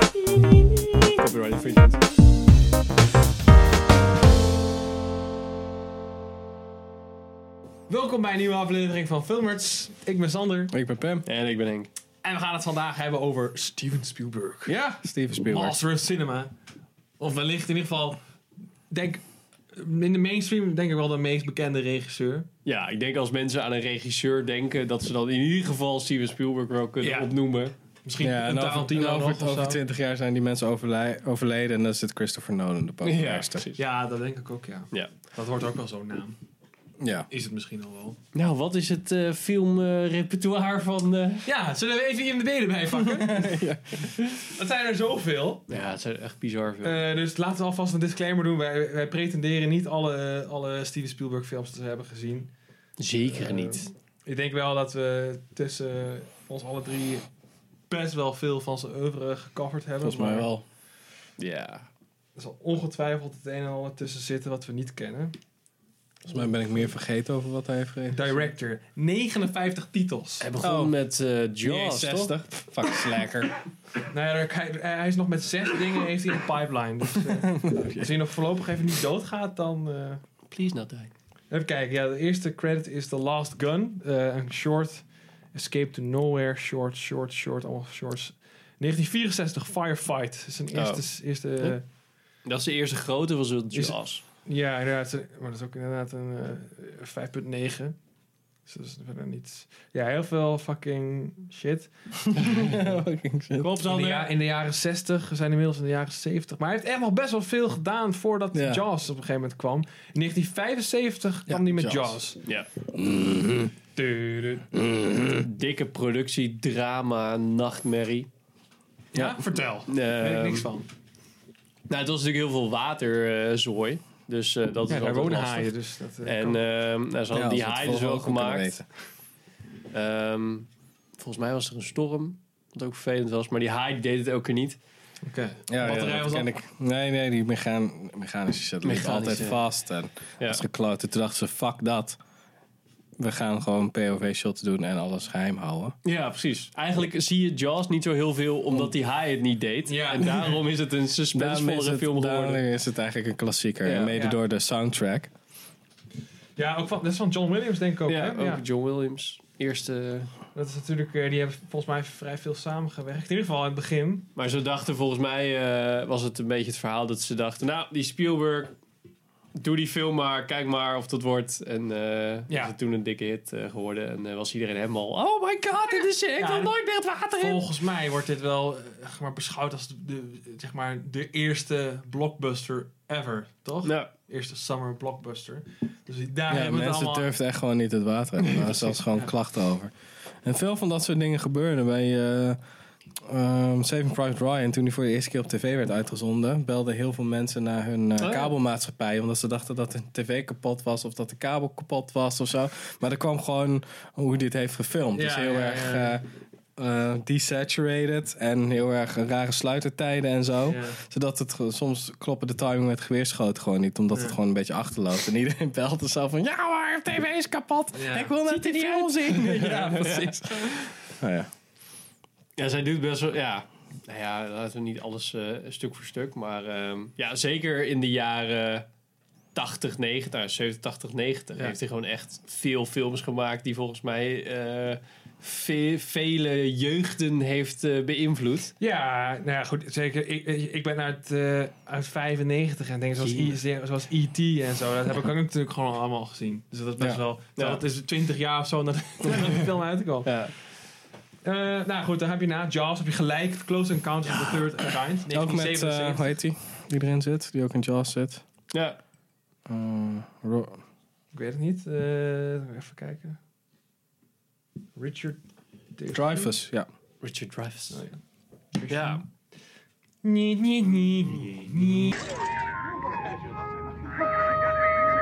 Copyright infringement. Welkom bij een nieuwe aflevering van Filmerts. Ik ben Sander Ik ben Pam. En ik ben Henk. en we gaan het vandaag hebben over Steven Spielberg. Ja, Steven Spielberg. Master of Cinema. Of wellicht in ieder geval, denk, in de mainstream denk ik wel de meest bekende regisseur. Ja, ik denk als mensen aan een regisseur denken, dat ze dan in ieder geval Steven Spielberg wel kunnen Ja. opnoemen. Misschien Ja, een en over, Tarantino en nog of over, zo. over 20 jaar zijn die mensen overlij- overleden en dan zit Christopher Nolan de populairste. Ja, precies. Ja, dat denk ik ook, ja. Ja. Dat wordt ook wel zo'n naam. ja. Is het misschien al wel. Nou, wat is het filmrepertoire van... eh, Ja, zullen we even IMDb erbij pakken? Dat zijn er zoveel. Ja, het zijn echt bizar veel. Eh, dus laten we alvast een disclaimer doen. Wij, wij pretenderen niet alle, alle Steven Spielberg films te hebben gezien. Zeker eh, niet. Ik denk wel dat we tussen ons alle drie best wel veel van zijn oeuvre gecoverd hebben. volgens mij maar wel. Ja. Er zal ongetwijfeld het een en ander tussen zitten wat we niet kennen. Volgens mij ben ik meer vergeten over wat hij heeft gereden. Director, 59 titels. Hij begon Oh. met eh Jaws, toch? Fuck, is lekker. Nou ja, daar- hij, hij is nog met zes dingen heeft hij een pipeline. Dus eh, als hij nog voorlopig even niet doodgaat, dan... eh, Please not die. Even kijken, ja, de eerste credit is The Last Gun. eh, een short, Escape to Nowhere, short, short, short, allemaal shorts. 1964, Firefight. Dat is zijn Oh. eerste... eerste Huh? Dat is de eerste grote, was het Is- Jaws. ja, inderdaad. zijn- Maar dat is ook inderdaad een eh, 5.9. Dus dat is verder niets. Ja, heel veel fucking shit. Fucking shit. Klopt In de, ja- in de jaren 60, we zijn inmiddels in de jaren 70. Maar hij heeft echt wel best wel veel gedaan voordat Ja. Jaws op een gegeven moment kwam. In 1975 kwam Ja, hij met Jaws. Jaws. Ja. Tudu. Dikke productie, drama, nachtmerrie. Ehm, Ja, vertel. Daar weet ik niks van. Nou, het was natuurlijk heel veel waterzooi. dus eh, dat Ja, is daar altijd wonen lastig. haaien, dus dat eh, En kan. ehm, nou, ze hadden die haaien dus wel gemaakt. Ehm, volgens mij was er een storm. Wat ook vervelend was. Maar die haai deed het elke keer niet. Oké. Ja, ja, Batterij dat was ken op. ik. Nee, nee, die mechan mechanische shit ligt Mechanische. altijd vast. En Ja. was gekloten. Toen dachten ze, fuck dat. We gaan gewoon POV-shots doen en alles geheim houden. Ja, precies. Eigenlijk zie je Jaws niet zo heel veel omdat die haai het niet deed. Ja. En daarom is het een suspensevollere film daarom geworden. is het eigenlijk een klassieker. Ja. en mede Ja. door de soundtrack. Ja, ook van, dat is van John Williams denk ik ook. Ja, hè? ook Ja. John Williams. Eerste. Dat is natuurlijk, eh, die hebben volgens mij vrij veel samengewerkt. In ieder geval in het begin. Maar ze dachten, volgens mij eh, was het een beetje het verhaal dat ze dachten: Nou, die Spielberg, doe die film maar, kijk maar of dat wordt. En eh Ja. is het toen een dikke hit eh, geworden. En eh, was iedereen helemaal: Oh my god, dit is, ik Ja, wil en nooit meer het water in. Volgens mij wordt dit wel eh, zeg maar, beschouwd als de, de- zeg maar, de eerste blockbuster ever, toch? Nou, Eerste summer blockbuster. Dus daar Ja, hebben we het mensen allemaal... durfden echt gewoon niet het water in. Daar was zelfs gewoon ja. klachten over. En veel van dat soort dingen gebeurden bij eh, ehm, Saving Private Ryan. Toen hij voor de eerste keer op tv werd uitgezonden, belden heel veel mensen naar hun eh, Oh ja. kabelmaatschappij. Omdat ze dachten dat de tv kapot was of dat de kabel kapot was of zo. Maar er kwam gewoon hoe dit heeft gefilmd. Ja, dus heel ja, ja, erg ja. eh, eh, desaturated en heel erg rare sluitertijden en zo. Ja. Zodat het ge- soms kloppen de timing met geweerschoten gewoon niet. Omdat Ja. het gewoon een beetje achterloopt. En iedereen belt er zo van... Ja hoor, tv is kapot. Ja. Ik wil net die film zien. ja, precies. Nou ja. Ja, zij doet best wel. Ja, nou ja, laten we niet alles eh, stuk voor stuk. Maar ehm, ja, zeker in de jaren 80, 90, eh, 70, 80, 90 Ja. heeft hij gewoon echt veel films gemaakt die volgens mij eh, ve- vele jeugden heeft eh, beïnvloed. Ja, nou ja, goed, zeker. Ik, ik ik ben uit, eh, uit 95 en denk zoals, I, zoals E.T. en zo. Dat heb ik ook natuurlijk gewoon allemaal gezien. Dus dat is best Ja. wel... terwijl Ja. Dat is 20 jaar of zo nadat nadat die film uitkwam. Ja. Eh nou goed, dan heb je na Jaws heb je gelijk Close Encounters of the Third Kind. Ook met, eh, 1977. hoe heet die? Die erin zit. Die ook in Jaws zit. ja. Eh, Ro- ik weet het niet. Eh, even kijken. Richard... Dreyfus, ja. Richard Dreyfuss. Oh, ja. Ja. Nee, nee, nee, nee, nee.